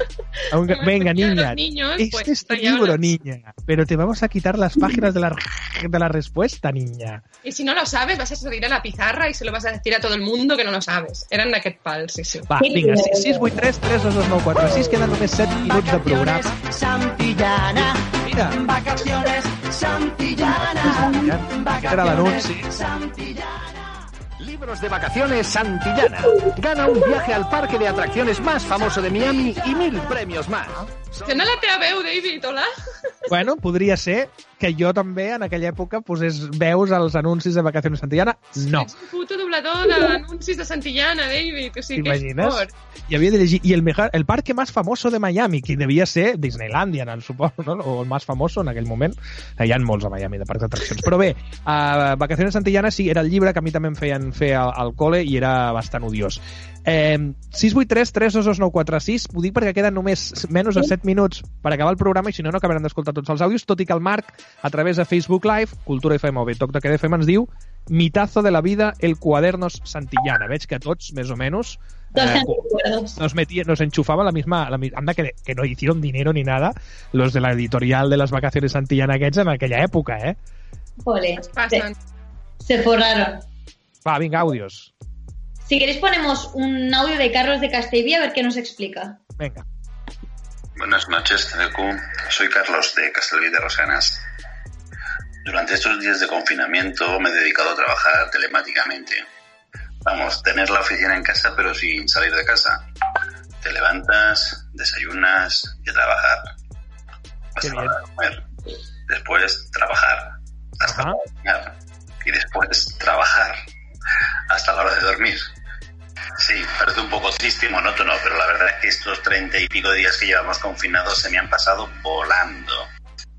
Un- Venga, niña, niños, este pues, es tu libro, niña, pero te vamos a quitar las páginas de la, de la respuesta, niña. Y si no lo sabes, vas a salir a la pizarra y se lo vas a decir a todo el mundo que no lo sabes. Eren d'aquest pal, sí, sí. Va, vinga, 683 322 946, queden només 7 minuts de programa. Santillana. Mira, Vacaciones Santillana. era l'anunci. Libros de vacaciones Santillana. Gana un viaje al parque de atracciones más famoso de Miami y mil premios más. Sembla la teva veu, David, hola? Bueno, podria ser, que jo també en aquella època posés veus als anuncis de Vacaciones Santillana? No. Ets un puto doblador d'anuncis de Santillana, David. O sigui, T'imagines? Y había de llegir, y el, mejor, el parque más famoso de Miami, que devia ser Disneylandia, no, suposo, no? o el més famoso en aquell moment. Eh, Hi ha molts a Miami de parcs d'atraccions. Però bé, a Vacaciones Santillana sí, era el llibre que a mi també em feien fer al, al col·le i era bastant odiós. Eh, 683 322 946 ho dic perquè queden només menys de 7 minuts per acabar el programa i si no, no acabarem d'escoltar tots els àudios, tot i que el Marc, a través de Facebook Live, Cultura FM o bé Toc de Queda FM, ens diu Mitazo de la vida, el Cuadernos Santillana. Veig que tots, més o menys, eh, nos metía, nos enchufaba la misma, la, anda que, que no hicieron dinero ni nada los de la editorial de las vacaciones Santillana aquests en aquella època, eh? Jole, Passen. se, se forraron. Va, vinga, àudios. Si queréis ponemos un audio de Carlos de Castellví a ver qué nos explica. Venga. Buenas noches, TDQ. Soy Carlos de Castelví de Rosanas. Durante estos días de confinamiento me he dedicado a trabajar telemáticamente. Vamos, tener la oficina en casa pero sin salir de casa. Te levantas, desayunas y a trabajar. Hasta la hora de comer. Después trabajar. Hasta la hora de cenar. Y después trabajar. Hasta la hora de dormir. Sí, parece un poco triste y monótono, pero la verdad es que estos treinta y pico días que llevamos confinados se me han pasado volando.